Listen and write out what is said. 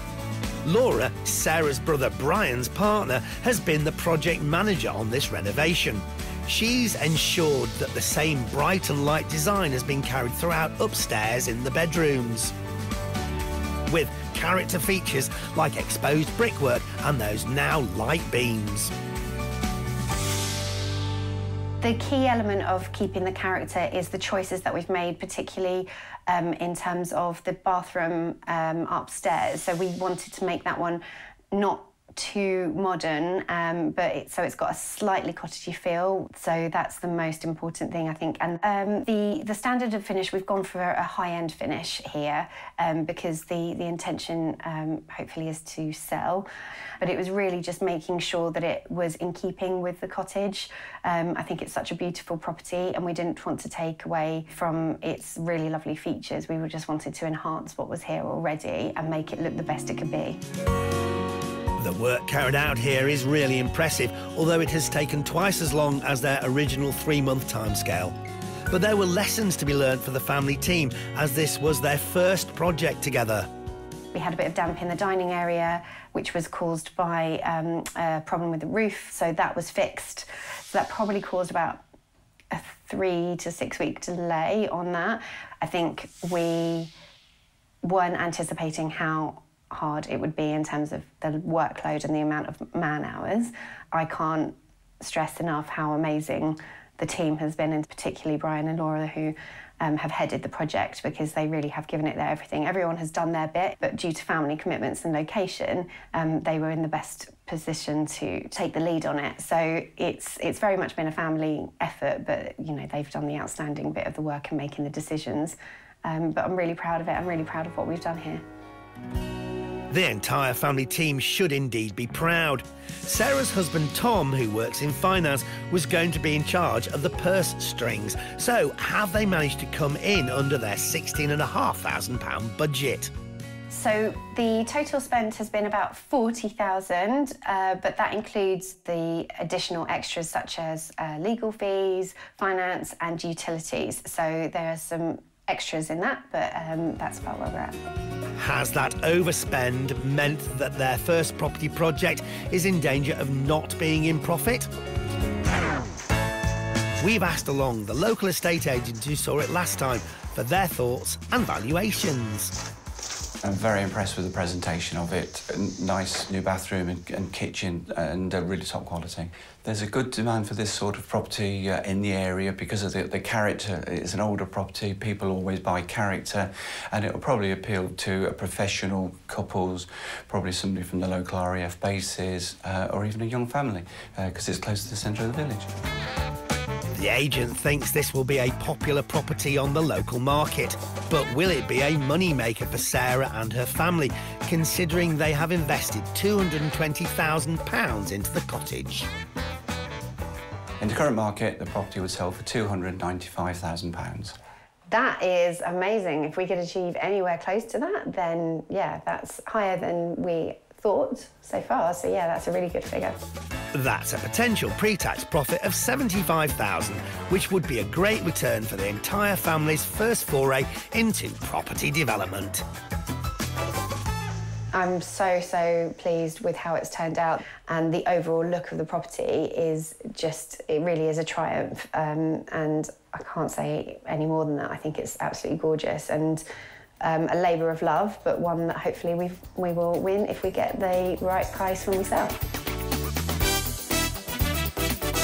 Laura, Sarah's brother Brian's partner, has been the project manager on this renovation. She's ensured that the same bright and light design has been carried throughout upstairs in the bedrooms. With character features like exposed brickwork and those now light beams. The key element of keeping the character is the choices that we've made, particularly um, in terms of the bathroom um, upstairs. So we wanted to make that one not too modern, um, but it, so it's got a slightly cottagey feel. So that's the most important thing, I think. And um, the the standard of finish, we've gone for a high end finish here um, because the the intention um, hopefully is to sell. But it was really just making sure that it was in keeping with the cottage. Um, I think it's such a beautiful property, and we didn't want to take away from its really lovely features. We just wanted to enhance what was here already and make it look the best it could be. The work carried out here is really impressive, although it has taken twice as long as their original three-month timescale. But there were lessons to be learned for the family team, as this was their first project together. We had a bit of damp in the dining area, which was caused by um, a problem with the roof, so that was fixed. So that probably caused about a three to six week delay on that. I think we weren't anticipating how hard it would be in terms of the workload and the amount of man hours. I can't stress enough how amazing the team has been, and particularly Brian and Laura, who um, have headed the project because they really have given it their everything. Everyone has done their bit, but due to family commitments and location, um, they were in the best position to take the lead on it. So it's it's very much been a family effort, but you know they've done the outstanding bit of the work and making the decisions. Um, but I'm really proud of it. I'm really proud of what we've done here. The entire family team should indeed be proud. Sarah's husband Tom, who works in finance, was going to be in charge of the purse strings. So, have they managed to come in under their £16,500 budget? So the total spend has been about 40,000, uh, but that includes the additional extras such as uh, legal fees, finance and utilities. So there are some extras in that, but um, that's about where we're at. Has that overspend meant that their first property project is in danger of not being in profit? We've asked along the local estate agents who saw it last time for their thoughts and valuations. I'm very impressed with the presentation of it. A nice new bathroom and, and kitchen and uh, really top quality. There's a good demand for this sort of property uh, in the area because of the, the character. It's an older property, people always buy character and it will probably appeal to a professional couples, probably somebody from the local RAF bases uh, or even a young family because it's close to the centre of the village. The agent thinks this will be a popular property on the local market. But will it be a moneymaker for Sarah and her family, considering they have invested £220,000 into the cottage? In the current market, the property would sell for £295,000. That is amazing. If we could achieve anywhere close to that, then yeah, that's higher than we thought so far. So yeah, that's a really good figure. That's a potential pre-tax profit of 75,000, which would be a great return for the entire family's first foray into property development. I'm so, so pleased with how it's turned out. And the overall look of the property is just, it really is a triumph. Um, and I can't say any more than that. I think it's absolutely gorgeous and um, a labour of love, but one that hopefully we we will win if we get the right price when we sell.